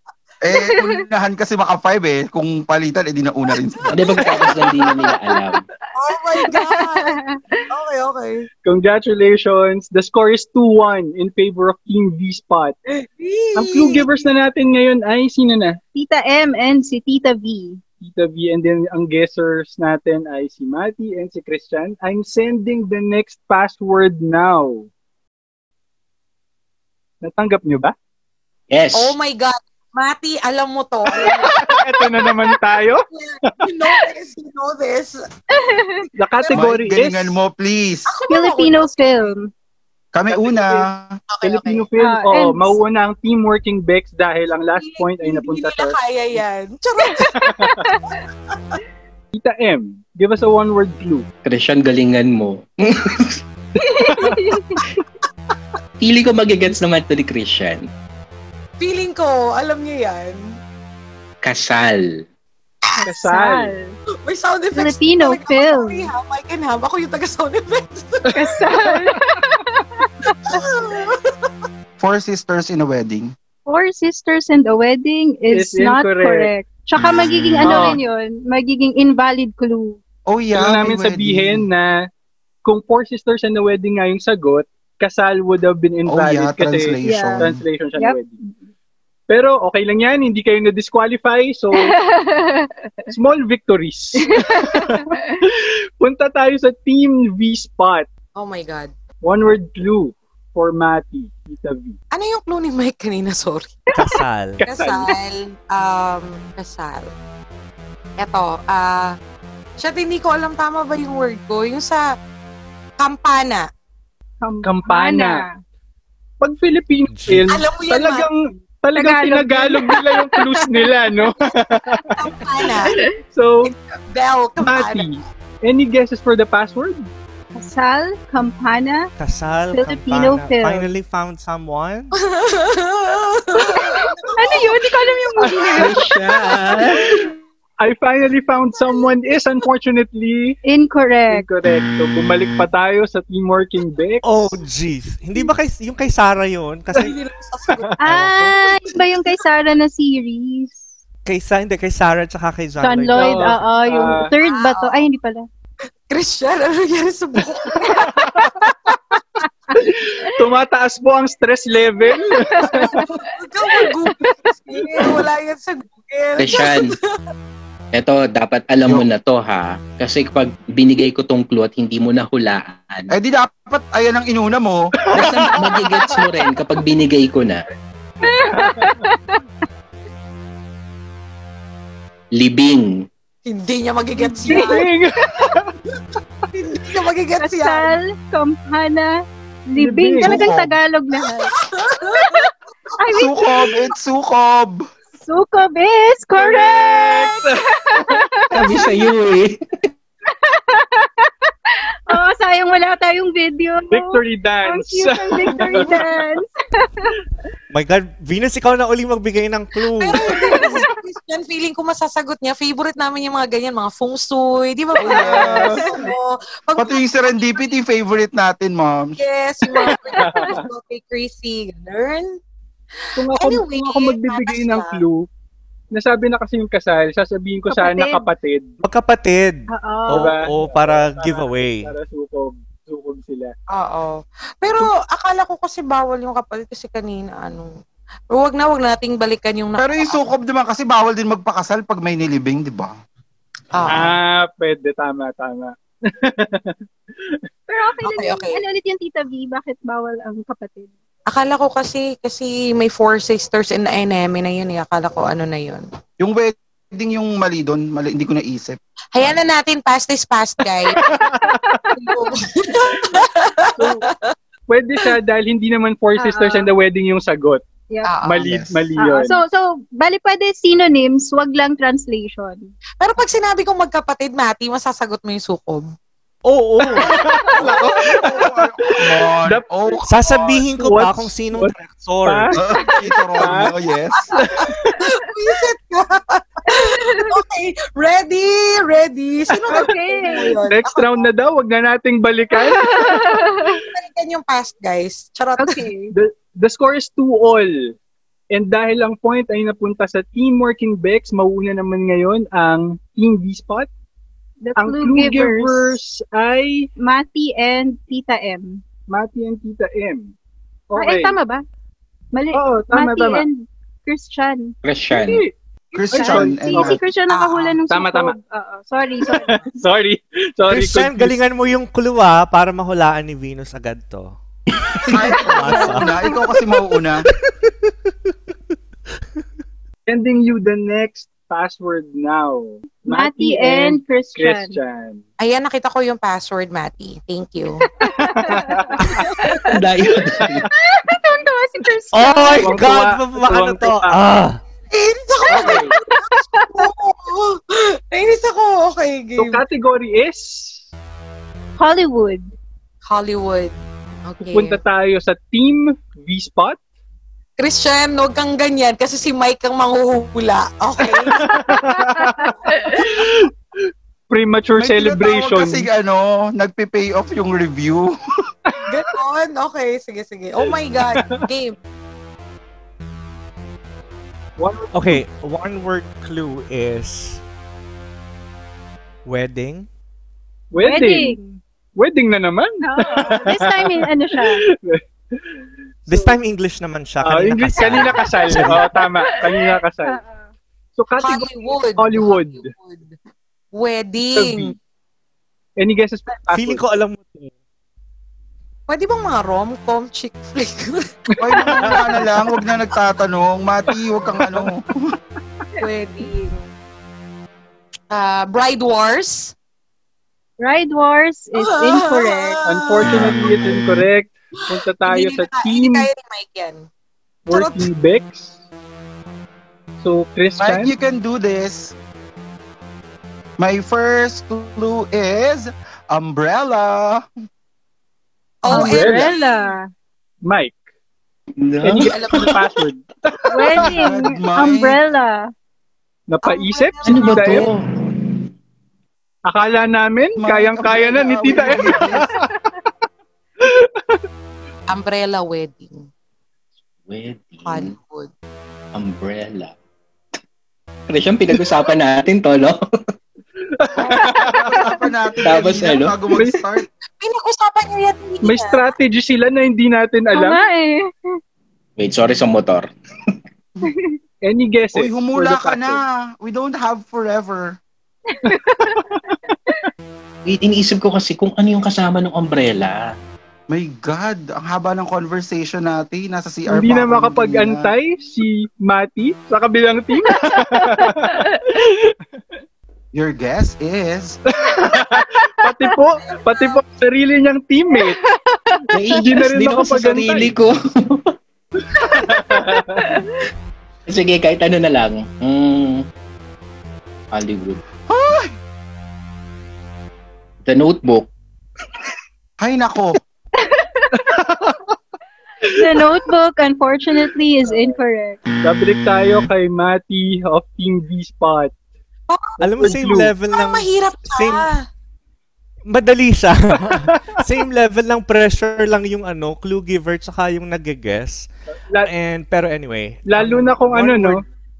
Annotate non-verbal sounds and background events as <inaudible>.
Eh, unahan kasi maka 5 eh. Kung palitan, eh, di na una rin <laughs> sila. Hindi, pagkatapos lang din na nila alam. oh my God! Okay, okay. Congratulations. The score is 2-1 in favor of Team V-Spot. Ang clue givers na natin ngayon ay sino na? <laughs> Tita M and si Tita V. Ano Tita V. And then ang guessers natin ay si Mati and si Christian. I'm sending the next password now. Natanggap nyo <laughs> ba? Yes. Oh my God. Mati, alam mo to. Alam mo. Ito na naman tayo. You know this, you know this. The category Mike, is galingan mo, please. Filipino film. Kami una. Okay, okay. Filipino film. Ah, and- Oo, mauuna ang team working Bex dahil ang last point ay napunta Hindi sa nila kaya yan. Charot. Tita M. Give us a one-word clue. Christian, galingan mo. Pili ko magigets naman ito ni Christian. Feeling ko, alam niya yan. Kasal. Kasal. May sound effects. Filipino Talaga, film. sorry ha, Mike and Ham. Ako yung taga-sound <laughs> effects. Kasal. <laughs> Four sisters in a wedding. Four Sisters and a Wedding is Is not incorrect. correct. Tsaka magiging ano Ah. rin yun, magiging invalid <laughs> clue. Oh, yeah. Kailangan may namin wedding. sabihin na kung Four Sisters and the Wedding nga yung sagot, kasal would have been Oh, invalid yeah. kasi Translation. Yeah. translation siya ng Yep. wedding. Pero okay lang yan, hindi kayo na-disqualify. <laughs> So, small victories. Punta tayo sa Team V-Spot. Oh my God. One word clue for Mati, Tita V. Ano yung clue ni Mike kanina? Sorry. Kasal. Kasal. Um, kasal. Eto, ah, siya hindi ko alam tama ba yung word ko. Yung sa kampana. Kampana. Pag Filipino film, Alam mo yan, talagang talagang Tagalog. tinagalog nila yung clues nila, no? <laughs> Kampana. So, Bell, <laughs> kampana. Mati, any guesses for the password? Kasal, Kampana. Kasal. Filipino kampana. film. Finally found someone. Ano yun? Hindi ko alam yung movie nila. I finally found someone is unfortunately <laughs> Incorrect. incorrect. So, bumalik pa tayo sa teamwork in Beck. <laughs> Oh, jeez. Hindi ba kay, yung kay Sarah yun? Kasi Ah, yun ba yung kay Sarah na series? kay, Sa- hindi, kay Sarah tsaka kay John, John Lloyd. Lloyd, Oo. oo. Yung Ah. third ba to? Ay, hindi pala. Christian, ano nangyari sa buhok? Tumataas po ang stress level. Huwag kang mag-google. Wala yan sa Google. Christian, eto, dapat alam mo na to ha. Kasi pag binigay ko tong clue at hindi mo nahulaan, Eh, di dapat, ayan ang inuna mo. basta magigets mo rin kapag binigay ko na. Libing. Hindi niya magigets yan. Ding! Hindi niya magigets yan. Kasal, Kampana, Libing. Oh. Libing. Talagang <laughs> Oo. Tagalog lahat. I mean, Sukob, it's sukob. Sukab is correct! Sabi sa iyo eh. Oh, sayang wala tayong video. Victory Ang dance. <laughs> cute ng victory dance. My God, Venus, ikaw na uling magbigay ng clue. Pero hindi kasi si Christian, feeling ko masasagot niya. Favorite namin yung mga ganyan, mga feng shui. Di ba? Yes. Oo. Pag- Pati yung serendipity favorite natin, ma'am. Yes, yung mga okay, crazy. Ganun. Kung ako, Anyway, kung ako magbibigay tapos ng na. clue, nasabi na kasi yung kasal, sasabihin ko sana kapatid. Magkapatid. Oo. Oo, Diba? oo, para giveaway. Para sukob. Sukob sila. Oo. Pero akala ko kasi bawal yung kapalit kasi kanina, ano. Pero wag na, wag nating balikan yung Pero yung nakaraan. sukob naman kasi bawal din magpakasal pag may nilibing, di ba? Oo. Ah, pwede. Tama, tama. Pero okay, Okay, lang yun. okay. Ano ulit yung Tita V? Bakit bawal ang kapatid? Akala ko kasi, kasi may four sisters in enemy na yun eh. Akala ko ano na yun. Yung wedding yung mali doon, mali, hindi ko <laughs> naisip. Hayaan na natin, past is past, guys. So, pwede siya dahil hindi naman Four Sisters Ah. and the Wedding yung sagot. Yeah. Oo. Mali, yes. mali Ah, yun. so, so, bali pwede synonyms, wag lang translation. Pero pag sinabi kong magkapatid, Mati, masasagot mo yung sukob. Oo, oo. Come on. The- Oh, Sasabihin ko pa What's- kung sinong what's Ah? director. Tito Romeo, yes. Visit ka. okay, ready, ready. Sino Okay. yun? Next round na daw, wag na nating <laughs> balikan. Balikan yung past, guys. Charot. <laughs> Okay. The score is 2 all. And dahil ang point ay napunta sa Team Working Bex, mauuna naman ngayon ang Team V-Spot. The Ang clue, clue givers. givers ay Mati and Tita M. Mati and Tita M. Okay. Okay. Ay, Ah, eh, tama ba? Mali. Oo, Oh, tama, Mati tama. and Christian. Christian. Hindi. Christian Si, and si Christian Ah, nakahula nung Tama, sukob. tama. Oo, sorry, <laughs> sorry. Sorry. Sorry. confused. Christian, galingan mo yung clue ah, para mahulaan ni Venus agad to. Ay, ikaw mauuna. Ikaw kasi mauuna. Sending you the next password now. Mati and Christian. <laughs> Christian. Ayan, nakita ko yung password, Mati. Thank you. Dayo. Tuntua si Christian. Oh my Tuwang-tuwa. God! Pa- Paano to? Tuwang-tuwa. Ah! <laughs> Nainis ako. Okay. Nainis ako. Okay, So game. category is Hollywood. Hollywood. Okay. pupunta tayo sa Team V-Spot. Christian, huwag kang ganyan kasi si Mike ang manghuhula. Okay? Premature May celebration. tinatawag Kasi ano, nagpe-pay off yung review. <laughs> Ganon. Okay, sige, sige. Oh my God. Game. One- Okay, one word clue is wedding. Wedding. Wedding na naman. Oo. This time, in, ano siya? This time English naman siya. Oh, Ah, Kanina English, kasi. kanina kasal. Oo, tama. Kanina kasal. Oo. So category Hollywood. Hollywood. Hollywood. sa V. Wedding. Any guesses? for password? Feeling ko alam mo to. Pwede bang mga rom-com, chick flick? <laughs> Ay, mauuna na lang. Huwag na nagtatanong. Mati, huwag kang ano. Wedding. Uh, Bride Wars. Bride Wars is Ah! incorrect. <laughs> Unfortunately, it's incorrect. Punta tayo Hindi sa na- team Hindi kaya ni Mike yan. working Bex. So, Mike, Christian, you can do this. My first clue is umbrella. Oh, Umbrella. Umbrella. Mike. No. Any guess for the password? Wedding. Bad mind. Umbrella. Napaisip? Ano ba Tita M? to? Akala namin, Mike, kayang-kaya na ni Tita M. umbrella, will you do this? and Umbrella Wedding. Wedding. Hollywood. Umbrella. Christian, pinag-usapan natin to, no? <laughs> Pag-usapan natin Tapos kanina ano? Bago mag-start. <laughs> Pinag-usapan niyo yan. hindi May niya. strategy sila na hindi natin Oo alam. nga eh. Wait, sorry sa motor. Any guesses? Uy, humula for ka the na. We don't have forever. Wait, iniisip ko kasi kung ano yung kasama ng umbrella. My God, ang haba ng conversation natin. Nasa password? CR Hindi na pa ako makapag-antay si Mati sa kabilang team. kanina. Your guess is... pati po, pati po sarili niyang teammate. May Hindi na interest rin din ako sa nakapag-antay. sarili ko. <laughs> Sige, kahit ano na lang. Mm, Hollywood. The Notebook. Ay, nako. The notebook, unfortunately, is incorrect. Babalik tayo kay Mati of Team V-Spot. Alam mo, same Blue. level ng... Parang mahirap ka. Same, madali siya. <laughs> same level ng pressure lang yung ano, clue giver tsaka yung nag-guess. La- And, pero anyway. Lalo um, na kung one ano, no? word-